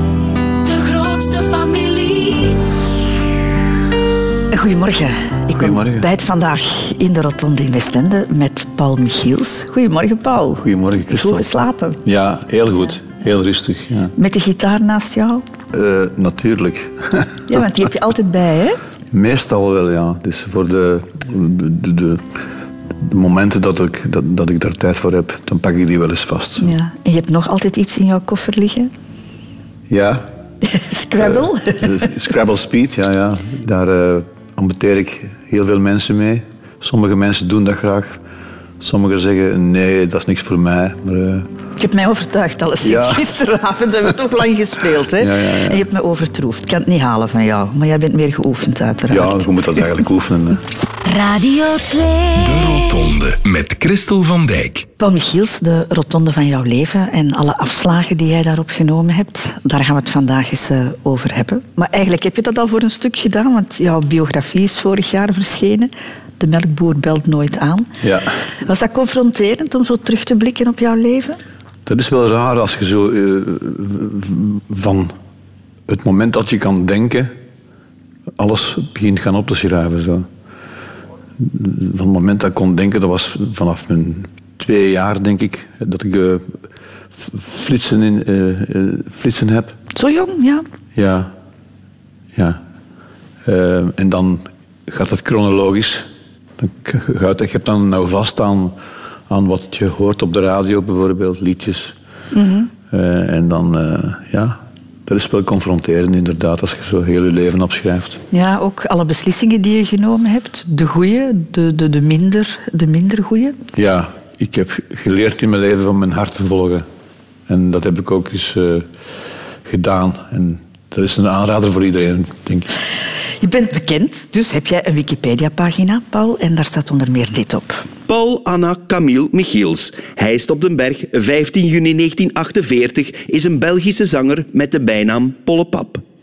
Goedemorgen. Ik Goedemorgen. bijt vandaag in de rotonde in Westende met Paul Michiels. Goedemorgen, Paul. Goedemorgen, Christel. Goed geslapen. Ja, heel goed. Heel rustig. Ja. Met de gitaar naast jou? Eh, natuurlijk. Ja, want die heb je altijd bij, hè? Meestal wel, ja. Dus voor de, de, de, momenten dat ik, dat, dat ik daar tijd voor heb, dan pak ik die wel eens vast. Ja. En je hebt nog altijd iets in jouw koffer liggen? Ja. Scrabble? Dus Scrabble Speed, ja, ja. Daar eh ambeteer ik heel veel mensen mee. Sommige mensen doen dat graag. Sommigen zeggen, nee, dat is niks voor mij. Maar, eh, Je hebt mij overtuigd, alles sinds Ja. gisteravond. hebben we toch lang gespeeld, hè? Ja, ja, ja. En je hebt me overtroefd. Ik kan het niet halen van jou, maar jij bent meer geoefend, uiteraard. ja, je moet dat eigenlijk oefenen. Hè. Radio 2. De Rotonde met Christel van Dijk. Paul Michiels, de rotonde van jouw leven en alle afslagen die jij daarop genomen hebt, daar gaan we het vandaag eens eh, over hebben. Maar eigenlijk heb je dat al voor een stuk gedaan, want jouw biografie is vorig jaar verschenen. De melkboer belt nooit aan. Ja. Was dat confronterend om zo terug te blikken op jouw leven? Dat is wel raar als je zo eh, van het moment dat je kan denken, alles begint gaan op te schrijven. Zo. Van het moment dat ik kon denken, dat was vanaf mijn twee jaar, denk ik, dat ik eh, flitsen, in, eh, flitsen heb. Zo jong, ja. Ja. ja. En dan gaat het chronologisch. Dan k- gaat, je hebt dan nou vast aan, aan wat je hoort op de radio, bijvoorbeeld, liedjes. Eh, en dan, eh, ja, dat is wel confronterend inderdaad, als je zo heel je leven opschrijft. Ja, ook alle beslissingen die je genomen hebt. De goede, de, de, de, minder, de minder goede. Ja, ik heb geleerd in mijn leven van mijn hart te volgen. En dat heb ik ook eens eh, gedaan. En dat is een aanrader voor iedereen, denk ik. Je bent bekend, dus heb jij een Wikipedia-pagina, Paul, en daar staat onder meer dit op. Paul Anna Camille Michiels. Hij is op den Berg, 15 juni 1948, is een Belgische zanger met de bijnaam Pollepap.